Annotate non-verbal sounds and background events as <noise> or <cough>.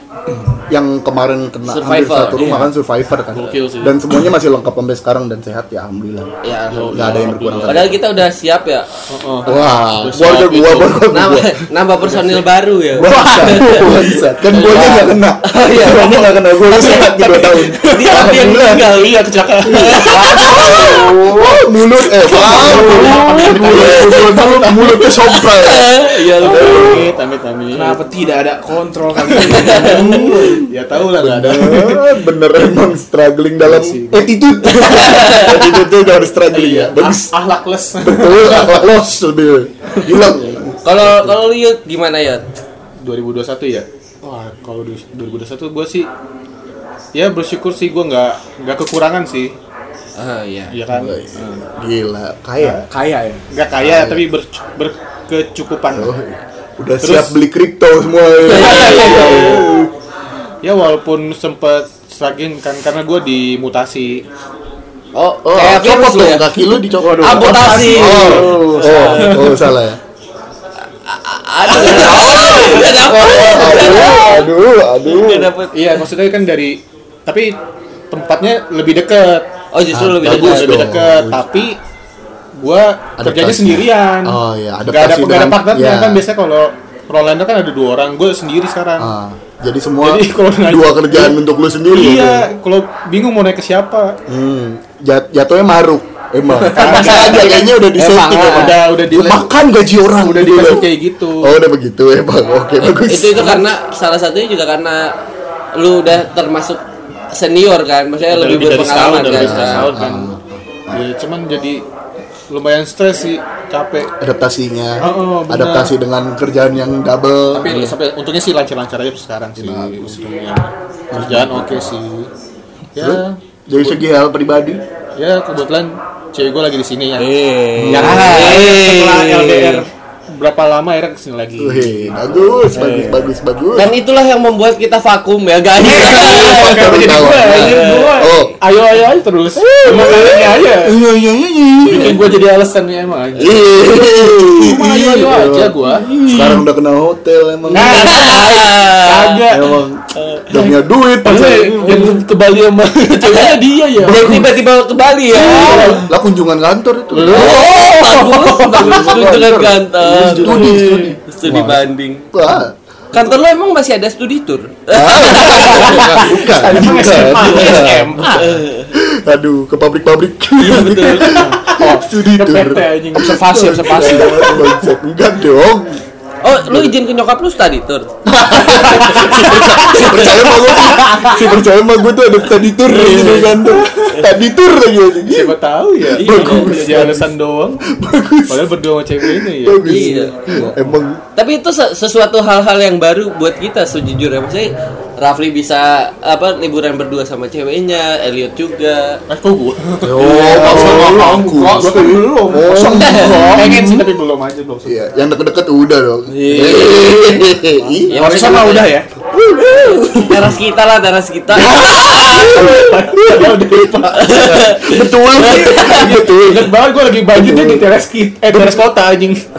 yang kemarin kena hampir Survivor, satu rumah iya. kan survivor kan Gokil sih. dan semuanya masih lengkap sampai sekarang dan sehat ya alhamdulillah Ya, alhamdulillah. gitu. nggak ada yang berkurang kan. Padahal kita udah siap ya. Oh, oh. wah Terus keluarga saat gue itu- keluarga gue Nambah, nambah personil Iya. baru ya. <laughs> Bangsat, bangsat. Kan gue nya nggak kena, iya, gue nya nggak kena, gue nya sehat di dua tahun. Oh, <laughs> Dia tapi yang meninggal. Iya kecelakaan. Wah, mulut, eh, wah, mulut, mulut, mulut, mulutnya sompral. Iya lu. Amit, amit, amit. Kenapa tidak ada kontrol kali? Ya tahu lah nggak ada. Bener, Nah, bener emang struggling dalam Sih. attitude. Attitude tuh udah harus struggling ya. Bagus. Ah, ahlakless. Betul, akhlak los lebih hilang. Kalau kalau lu Yud, gimana ya? 2021 ya? Wah, kalau du- 2021 gue sih ya bersyukur sih gue nggak nggak kekurangan sih, Ah iya. ya kan? Gila, kaya. Kaya ya. Nggak kaya tapi ber- berkecukupan. Oh, udah Terus- siap beli kripto semua. Ya walaupun sempet struggling kan karena gue dimutasi. Oh, Oh, kayak virus copot lu ya. dong kaki lu dicopot dong. Amputasi. Oh, oh, oh, salah ya. <laughs> Aduh. Udah dapet. Oh. aduh, aduh. Udah dapet. Iya, maksudnya kan dari tapi tempatnya lebih deket, Oh justru Ah, lebih bagus <laughs> dekat. lebih dong. deket. Tapi gue kerjanya sendirian. Oh, iya, Nggak ada adaptasi nggak ada dengan- partnernya iya. kan biasanya kalau Rolander kan ada dua orang, gue sendiri sekarang. Ah, jadi semua Jadi <laughs> kalau nanya- dua kerjaan untuk lu sendiri. gitu. Iya, kalau bingung mau naik ke siapa? Hmm, jat- jatuhnya maruk. Emang. <laughs> Kan Masa aja kayaknya udah di kan. Emang, setting. ah. emang. Eh, Udah- udah di- makan gaji orang Udah gitu dikasih loh. kayak gitu. kan- Oh, udah begitu emang. Oke, bagus. itu itu karena salah satunya juga karena lu udah termasuk senior kan maksudnya Udah lebih, dari setahun, berpengalaman iya. udah kan lebih dari Nah, setahun kan. Ah, Ya, cuman jadi lumayan stres sih, capek. adaptasinya. Oh, oh, benar. Adaptasi dengan kerjaan yang double. Tapi sampai untungnya sih lancar-lancar aja sekarang sih. Iya. Untungnya. Kerjaan oke sih. Lu, Ya, dari segi hal pribadi. ya kebetulan cewek gue lagi di sini ya. Iya. eh Yang eh. setelah LDR berapa lama akhirnya kesini lagi. Wih, bagus, Eh. bagus, bagus, bagus. Kan dan itulah yang membuat kita vakum ya <laughs> guys Oke, Kenapa jadi ketawa. gue? Anjir, gue. Oh. Ayo ayo ayo terus. Emang kalian aja. Iya, iya, iya, iya. Bikin gue jadi alasan ya emang aja. Cuma ayo ayo Iya. aja gue. Sekarang udah kena hotel emang. Nah. Ah. Kagak. Emang udah punya duit masa Oh, iya. yang ke Bali sama ceweknya dia ya. dan tiba-tiba ke Bali ya Oh. lah kunjungan kantor itu. Oh, bagus bagus lu dengan kantor Studi, studi. studi banding Wah. kantor lu emang masih ada studi tour Bukan, Emang SMA, bukan. SMA. Aduh, ke pabrik-pabrik. Iya betul. <laughs> Studi Ke tur. PT anjing. Observasi, observasi. Bangsat. Enggak dong. <laughs> oh lu izin ke nyokap lu study tour Si percaya sama gue tuh. Si percaya sama gue tuh ada study tour gitu kan tuh. Study tour lagi anjing. Siapa tahu ya. Iya. Bagus. Jadi alasan doang. Bagus. Padahal berdua sama ceweknya ya. Bagus. Iya. Emang Tapi itu se- sesuatu hal-hal yang baru buat kita sejujurnya maksudnya Rafli bisa apa liburan berdua sama ceweknya, Elliot juga. Eh kok gue? Yo, maksudnya aku. Gue kan belum. Kosong dong. Pengen sih tapi belum aja belum. Iya, yang deket-deket udah dong. Iya. Iya. Hehehe. maksudnya Harusnya mah udah- udah ya. teras kita lah teras kita Betul. Betul. <laughs> Ingat banget gue lagi budgetnya di teras kita, eh teras kota anjing.